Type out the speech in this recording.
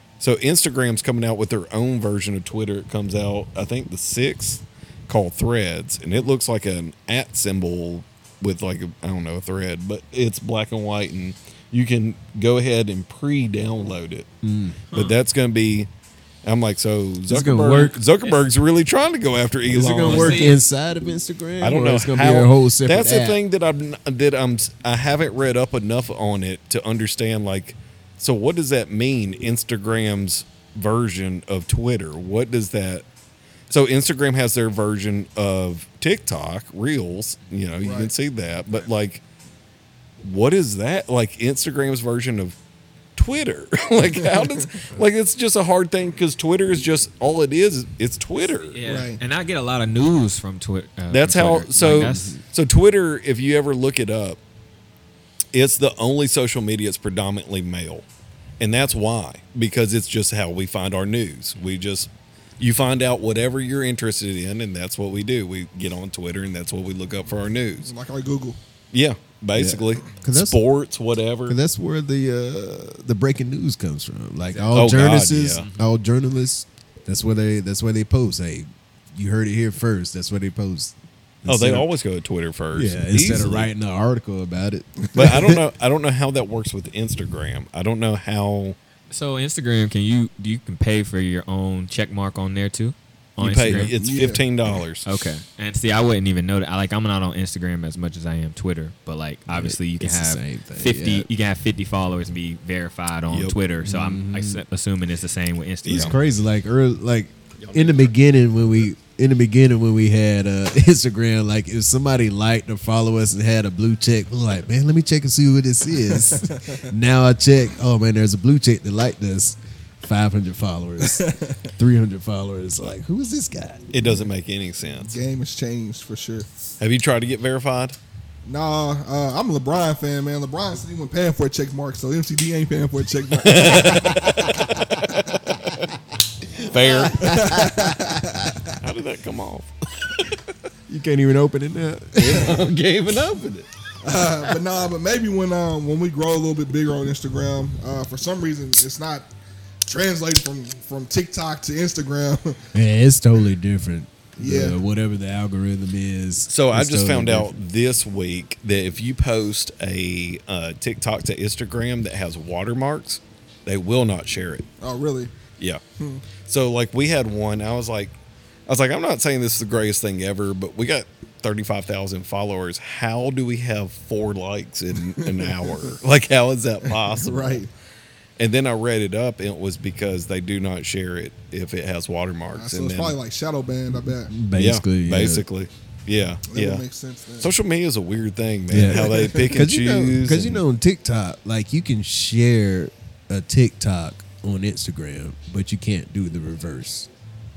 So Instagram's coming out with their own version of Twitter. It comes out I think the 6th called Threads and it looks like an at symbol with like a, I don't know a thread, but it's black and white and you can go ahead and pre-download it. But that's going to be I'm like so it Mm. gonna Zuckerberg work? Zuckerberg's really trying to go after Elon. Is it gonna work See it. inside of Instagram? I don't or know It's gonna how- be a whole separate. That's the app? thing that I'm that I'm I haven't read up enough on it to understand. Like, so what does that mean? Instagram's version of Twitter. What does that? So Instagram has their version of TikTok Reels. You know, you can Right. see that, but like, what is that? Like Instagram's version of Twitter. like how does like it's just a hard thing because Twitter is just all it is. It's Twitter. Yeah, Right. and I get a lot of news from Twitter. Uh, That's from how. Twitter. So Like, that's- so Twitter, if you ever look it up, it's the only social media that's predominantly male, and that's why because it's just how we find our news. We just you find out whatever you're interested in, and that's what we do. We get on Twitter, and that's what we look up for our news. Like on Google. Yeah, basically 'Cause that's- sports, whatever. And that's where the uh, the breaking news comes from. Like all Oh, God, journalists, yeah. all journalists. That's where they. That's where they post. Hey, you heard it here first. That's where they post. Oh, they Instead of- always go to Twitter first. Yeah, instead of Easily. writing an article about it. But I don't know. I don't know how that works with Instagram. I don't know how. so Instagram, can you you can pay for your own check mark on there too? On You pay, Instagram? it's Yeah. fifteen dollars. Okay. And see, I wouldn't even know that. I, like, I'm not on Instagram as much as I am Twitter, but like, obviously, you can It's the have same thing, 50. yeah. You can have 50 followers and be verified on Yep. Twitter. So I'm assu- assuming it's the same with Instagram. It's crazy. Like early, like in the beginning when we in the beginning when we had uh, Instagram, like if somebody liked or follow us and had a blue check, we're like, man, let me check and see who this is. now I check. Oh man, there's a blue check that liked us. 500 followers, 300 followers. Like, who is this guy? It doesn't make any sense. Game has changed for sure. Have you tried to get verified? Nah, uh, I'm a LeBron fan, man. LeBron said he wasn't paying for a check mark, so MCD ain't paying for a check mark. Uh, Fair. How did that come off? You can't even open it now. I gave it up with it. Uh, but nah, but maybe when um, when we grow a little bit bigger on Instagram, uh, for some reason it's not translated from from TikTok to Instagram. Man, it's totally different. Yeah. Uh, whatever the algorithm is. So I it's just totally found out different. this week that if you post a uh, TikTok to Instagram that has watermarks, they will not share it. oh, really? Yeah. So like we had one. I was like, I was like, I'm not saying this is the greatest thing ever, but we got thirty five thousand followers. How do we have four likes in an hour? like, how is that possible? Right. And then I read it up, and it was because they do not share it if it has watermarks. Uh, so and it's then, probably like shadow banned. I bet. Basically. yeah, yeah. basically, yeah, That yeah. would make sense. Then. Ah, Social media is a weird thing, man. Yeah. How they pick and you know, choose. because you and- know, on TikTok, like you can share a TikTok on Instagram, but you can't do the reverse.